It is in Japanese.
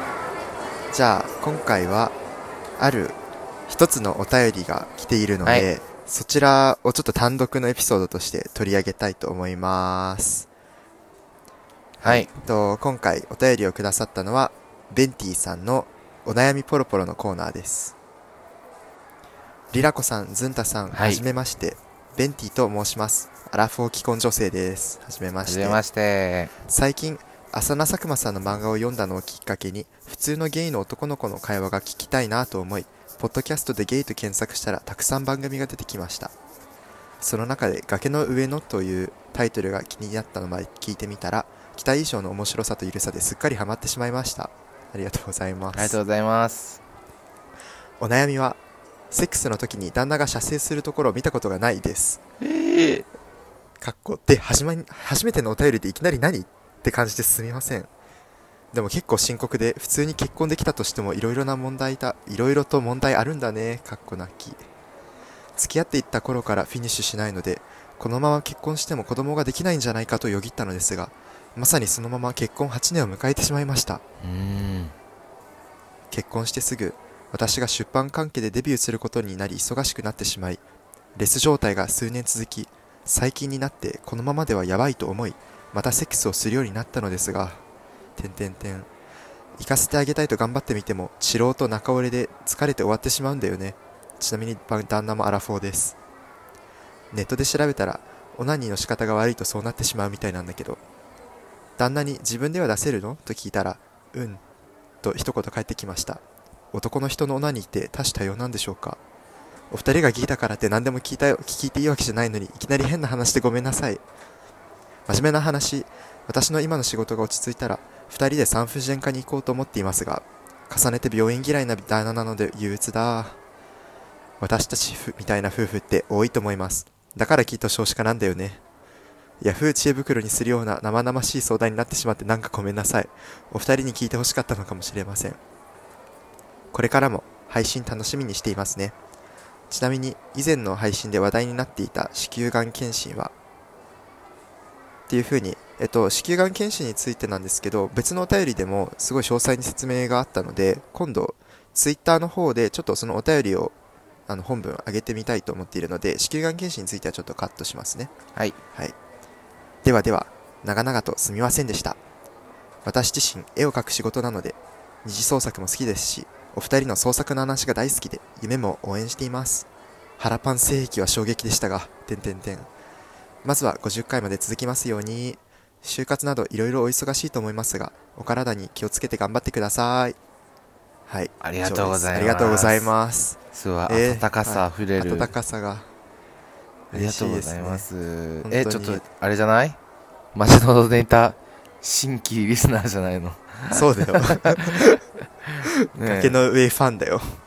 じゃあ今回はある一つのお便りが来ているので、はいそちらをちょっと単独のエピソードとして取り上げたいと思います。はえい。っと今回お便りをくださったのはベンティさんのお悩みポロポロのコーナーです。リラコさん、ズンタさん、ははいじめまして。ベンティと申します。アラフォー既婚女性です。はじめまはしじてめ。まして。最近浅野佐久間さんの漫画を読んだのをきっかけに普通のゲイの男の子の会話が聞きたいなと思いポッドキャストでゲイと検索したらたくさん番組が出てきましたその中で「崖の上の」というタイトルが気になったのまで聞いてみたら期待以上の面白さと緩さですっかりハマってしまいましたありがとうございまあすりがとうございます。お悩みはセックスの時に旦那が射精するところを見たことがないですかっこで始まり初めてのお便りでいきなり何って感じですみませんでも結構深刻で普通に結婚できたとしてもいろいろな問題だいろいろと問題あるんだねかっこなき付き合っていった頃からフィニッシュしないのでこのまま結婚しても子供ができないんじゃないかとよぎったのですがまさにそのまま結婚8年を迎えてしまいましたうーん。結婚してすぐ私が出版関係でデビューすることになり忙しくなってしまいレス状態が数年続き最近になってこのままではやばいと思いまたセックスをするようになったのですが点点点行かせてあげたいと頑張ってみても治療と中折れで疲れて終わってしまうんだよねちなみにば旦那もアラフォーですネットで調べたらオナニーの仕方が悪いとそうなってしまうみたいなんだけど旦那に自分では出せるのと聞いたらうんと一言返ってきました男の人のオナニーって多種多様なんでしょうかお二人が聞いたからって何でも聞いたよ聞いていいわけじゃないのにいきなり変な話でごめんなさい真面目な話私の今の仕事が落ち着いたら二人で産婦人科に行こうと思っていますが重ねて病院嫌いな旦那なので憂鬱だ私たちふみたいな夫婦って多いと思いますだからきっと少子化なんだよねヤフー知恵袋にするような生々しい相談になってしまってなんかごめんなさいお二人に聞いてほしかったのかもしれませんこれからも配信楽しみにしていますねちなみに以前の配信で話題になっていた子宮がん検診はっていうふうに、えっと、子宮がん検診についてなんですけど別のお便りでもすごい詳細に説明があったので今度ツイッターの方でちょっとそのお便りをあの本文上げてみたいと思っているので子宮がん検診についてはちょっとカットしますねはい。はい。ではでは、長々とすみませんでした。私自身、絵を描く仕事なので、二次創作も好きですし、お二人の創作の話が大好きで、夢も応援しています。腹パン性癖は衝撃でしたが、てんてんてん。まずは50回まで続きますように、就活などいろいろお忙しいと思いますが、お体に気をつけて頑張ってください。はい。ありがとうございま以上であすりがとうございます。すごいえー温かさあふれる。温かさが。ありがとうございま本す。当にえ、ちょっと、あれじゃない待ち望んでいた新規リスナーじゃ ないの。そうだよ。 ね崖の上ファンだよ。